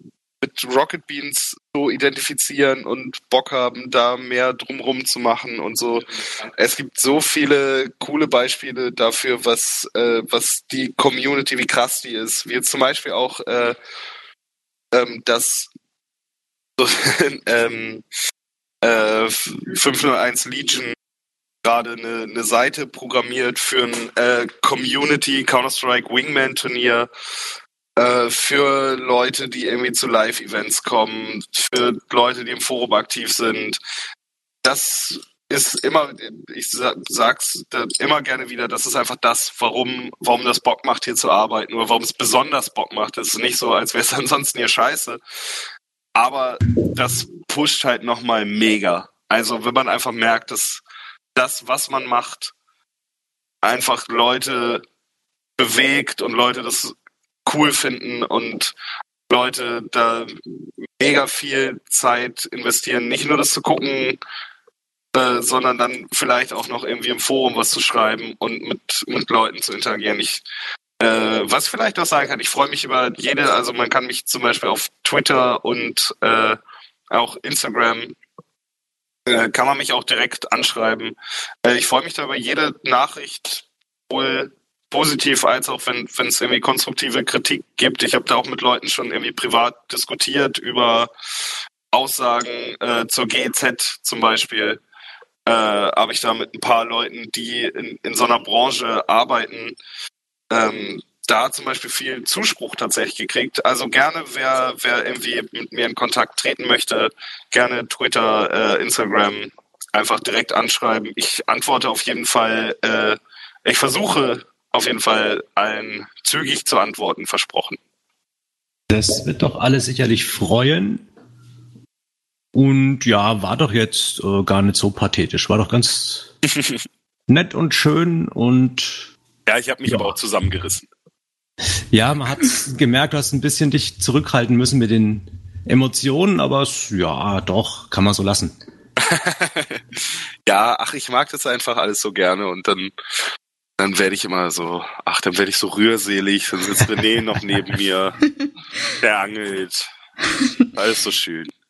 mit Rocket Beans so identifizieren und Bock haben, da mehr drumrum zu machen und so. Es gibt so viele coole Beispiele dafür, was, äh, was die Community, wie krass die ist. Wie jetzt zum Beispiel auch äh, ähm, das so, ähm, äh, 501 Legion gerade eine, eine Seite programmiert für ein äh, Community Counter-Strike Wingman Turnier äh, für Leute, die irgendwie zu Live-Events kommen, für Leute, die im Forum aktiv sind. Das ist immer, ich sa- sag's immer gerne wieder, das ist einfach das, warum, warum das Bock macht, hier zu arbeiten, oder warum es besonders Bock macht. Es ist nicht so, als wäre es ansonsten hier scheiße. Aber das pusht halt nochmal mega. Also wenn man einfach merkt, dass das, was man macht, einfach Leute bewegt und Leute das cool finden und Leute da mega viel Zeit investieren, nicht nur das zu gucken, äh, sondern dann vielleicht auch noch irgendwie im Forum was zu schreiben und mit, mit Leuten zu interagieren. Ich, äh, was ich vielleicht noch sagen kann, ich freue mich über jede, also man kann mich zum Beispiel auf Twitter und äh, auch Instagram äh, kann man mich auch direkt anschreiben. Äh, ich freue mich da über jede Nachricht, sowohl positiv als auch wenn wenn es irgendwie konstruktive Kritik gibt. Ich habe da auch mit Leuten schon irgendwie privat diskutiert über Aussagen äh, zur GEZ zum Beispiel. Äh, habe ich da mit ein paar Leuten, die in, in so einer Branche arbeiten, ähm, da zum Beispiel viel Zuspruch tatsächlich gekriegt. Also gerne, wer, wer irgendwie mit mir in Kontakt treten möchte, gerne Twitter, äh, Instagram einfach direkt anschreiben. Ich antworte auf jeden Fall, äh, ich versuche auf jeden Fall allen zügig zu antworten, versprochen. Das wird doch alle sicherlich freuen. Und ja, war doch jetzt äh, gar nicht so pathetisch. War doch ganz nett und schön und Ja, ich habe mich Ja. aber auch zusammengerissen. ja, man hat gemerkt, du hast ein bisschen dich zurückhalten müssen mit den Emotionen, aber ja, doch, kann man so lassen. ja, ach, ich mag das einfach alles so gerne und dann, dann werde ich immer so, ach, dann werde ich so rührselig, dann sitzt René noch neben mir, der angelt. Alles so schön.